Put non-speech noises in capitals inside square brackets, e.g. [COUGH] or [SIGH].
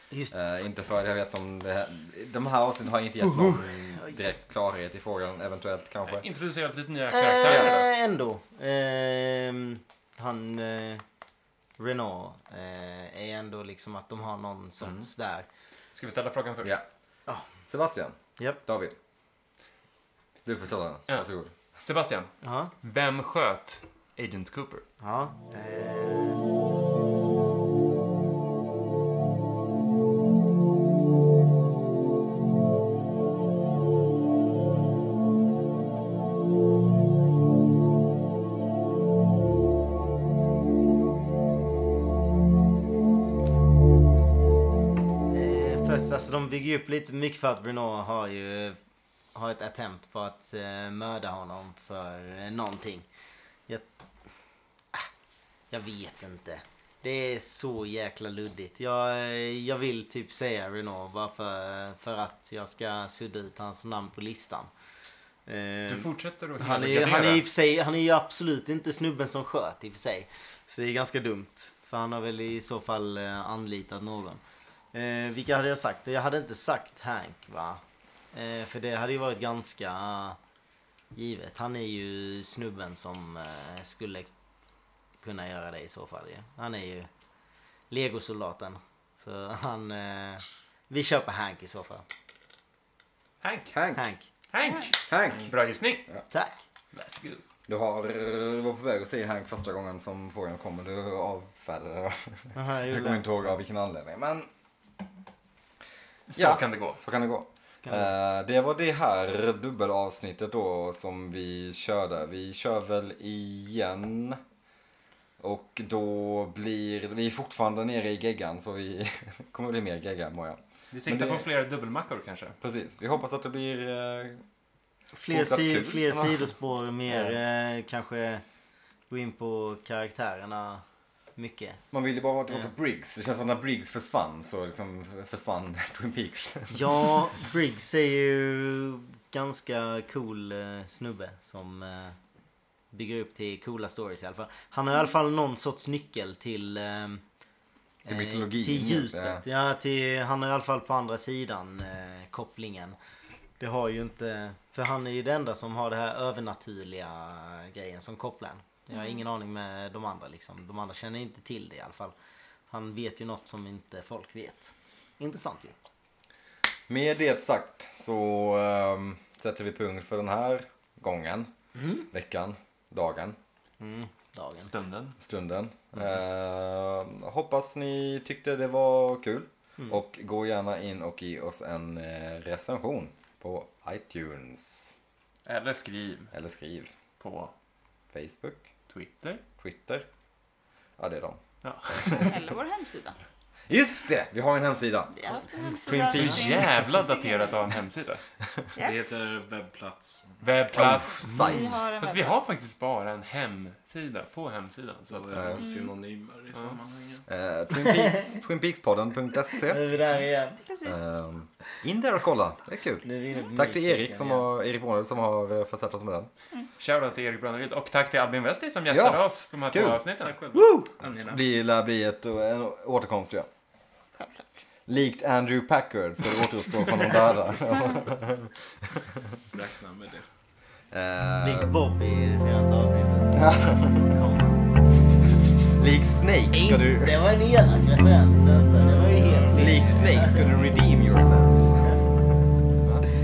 Just Eh, inte för att jag vet om det här, de här avsnitten har inte gett någon direkt klarhet i frågan eventuellt kanske. Introducerat lite nya karaktärer. Äh, ändå. Ehm, han... Eh, Renault eh, är ändå liksom att de har någon sorts där. Ska vi ställa frågan först? Ja. Sebastian, Japp. David. Du får ställa den. Ja. Varsågod. Sebastian, Ja. vem sköt Agent Cooper? Ja. Eh, Eh, Först, alltså de bygger ju upp lite mycket för att Bruno har ju har ett attempt på att eh, mörda honom för eh, någonting. Jag, Ah, jag vet inte. Det är så jäkla luddigt. Jag, eh, jag vill typ säga Renault bara för, för att jag ska sudda ut hans namn på listan. Eh, Du fortsätter att han är, ju- helgardera. han, är i och för sig, han är ju absolut inte snubben som sköt i och för sig. Så det är ganska dumt. För han har väl i så fall eh, anlitat någon. Eh, vilka hade jag sagt? Jag hade inte sagt Hank va? Eh, för det hade ju varit ganska eh, givet. Han är ju snubben som eh, skulle kunna göra det i så fall ju. Han är ju legosoldaten. Så han... Eh, vi kör på Hank i så fall. Hank. Hank. Hank. Hank. Hank. Bra gissning. Tack! Let's go. Du, har, du var på väg att säga Hank första gången som frågan kom men du avfärdade det. Aha, jag Jag gjorde kommer det. inte ihåg av vilken anledning. Men Så Ja. kan det gå. Så kan det gå. kan det Eh, det var det här dubbelavsnittet då som vi körde. Vi kör väl igen. Och då blir vi är fortfarande nere i geggan så vi [LAUGHS] kommer bli mer gegga imorgon. Vi Men siktar det- på fler dubbelmackor kanske. Precis. Vi hoppas att det blir... eh, Fler, Fortsatt si kul. fler Ja. sidospår, mer eh, kanske gå in på karaktärerna mycket. man vill ju bara åka Ja. på Briggs. Det känns som att när Briggs [LAUGHS] försvann så liksom försvann Twin Peaks. Ja, Briggs är ju ganska cool eh, snubbe som eh, bygger upp till coola stories i alla fall. Han har i alla fall någon sorts nyckel till... Eh, Till eh, mytologin, Till just det, djupet. Ja, till, han är i alla fall på andra sidan eh, kopplingen. Det har ju inte... För han är ju den enda som har det här övernaturliga grejen som kopplar en. Jag har ingen aning med de andra liksom. De andra känner inte till det i alla fall. Han vet ju något som inte folk vet. Intressant ju. Med det sagt så ehm, sätter vi punkt för den här gången, veckan, dagen, Mm, dagen. Stunden. stunden. Mm. Ehm, hoppas ni tyckte det var kul. Mm. Och gå gärna in och ge oss en eh, recension på iTunes. Eller skriv Eller skriv på Facebook, Twitter. Twitter. Ja, det är de. Ja. Eller vår hemsida. Just det! Vi har en hemsida. Vi har haft en Twin hemsida. Så som- jävla daterat att ha en hemsida. Det heter webbplats. Webbplats. Vi Sajt. har en Fast vi har faktiskt bara en hemsida på hemsidan. Så Så att, eh, det är synonymer i sammanhanget. Eh, Twin Peaks, twinpeakspodden.se. Nu är vi där igen. Precis. Eh. Ehm, in där och kolla, det är kul. Nu är vi inne på Tack till musiken Erik, som igen. har, Erik Bonel som har eh, försett oss med den. Shoutout till Erik Brönneryd och tack till Albin Westby som gästade Ja, oss de här kul. två avsnitten. Det blir- lär bli ett, eh, en återkomst, ja. Självklart. Likt Andrew Packard ska du återuppstå från de döda. Räkna med det. Eh, Lik Bob i det senaste avsnittet. lik Snake ska du... Det var en elak referens, vänta. Det var ju helt fel. Lik Snake ska du redeem yourself.